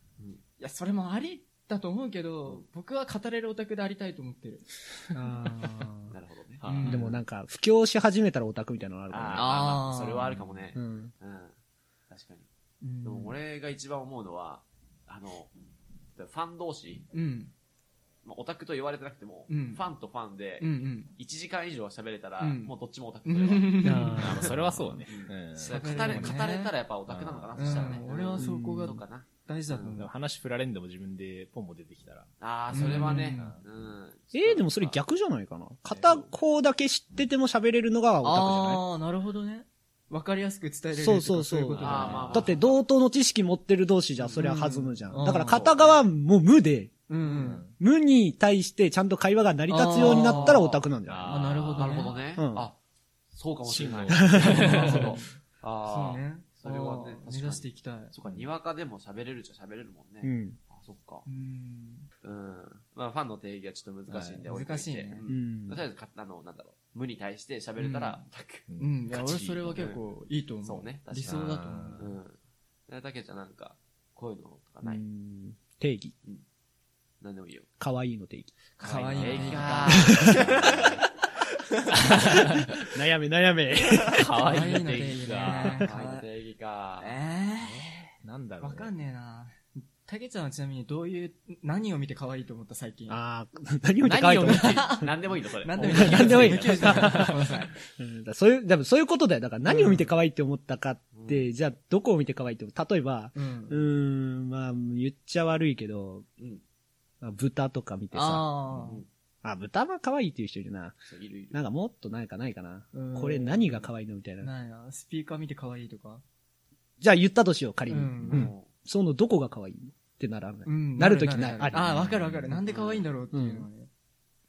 うんいや、それもありだと思うけど、僕は語れるオタクでありたいと思ってる。なるほどね。はういん でもなんか、布教し始めたらオタクみたいなのあるかあーまあまああ、ーそれはあるかもね。らね。うん。うん。確かに。うんでも、俺が一番思うのは、あの、ファン同士、うん。まあ、オタクと言われてなくても、うんファンとファンでう、ん1時間以上は喋れたら、うんもうどっちもオタクうと言われる。 ん。ああまあそれはそうね。うんうん。だから語喋れれ、る語もんれねたらやっぱオタクなのかな、うそんしたらね。俺はそこうがんそうかな。大事だと思でうも。話振られんでも自分でポンも出てきたら。ああ、それはね。うん。ええ、でもそれ逆じゃないかな。片方だけ知ってても喋れるのがオタクじゃないああ、なるほどね。わかりやすく伝えれるそうそうそうとかいことだあよあねまあまあだって同等の知識持ってる同士じゃそりゃ弾むじゃうんん。だから片側もう無で、うんう。。うん無に対してちゃんと会話が成り立つようになったらあーオタクなんじゃないあなるほどなねるほどね。うんあ、そうかもしれない。真なるほそど あうあ、ね。それはねあー確か目に指していきたい。そうか、にわかでも喋れるじゃ喋れるもんね。うん。あ、そっかう。ん。うん。まあ、ファンの定義はちょっと難しいんで、はい俺とて難しいねううんんとりあえず、あの、なんだろう、無に対して喋れたら、オタクう。うんいや、俺それは結構いいと思う。そうね理想だと思う。うん。だけじゃなんか、こういうのとかうない。ん定義。なんでもいいよ。可愛いの定義。可愛い定義ね。か。悩め悩 め。可可愛愛いいのの定定義義ねが。。可愛いの定義か。えなんだえ。ろう。わかんねえな。たけちゃんはちなみにどういう、何を見て可愛いと思った最近。ああ、何を見て可愛いと思うなんでもいいの、それ。何でもいいい。何でもいい無休じゃないごめんなさい。うんだからそういう、でもそういうことだよ。だから何を見て可愛いって思ったかって、じゃあどこを見て可愛いって思う例えば、う うーん。ん、まあ言っちゃ悪いけど、うんまあ豚とか見てさ、ああ。あ、豚は可愛いっていう人いるな。い。いるいる。なんかもっとなんかないかなうん。これ何が可愛いのみたいな。ないな。スピーカー見て可愛いとか。じゃあ言ったとしよう、仮うに。ん。そのどこが可愛いってならない。うんなるときないあるああ、わかるわかる。なんで可愛いんだろうっていうのはね。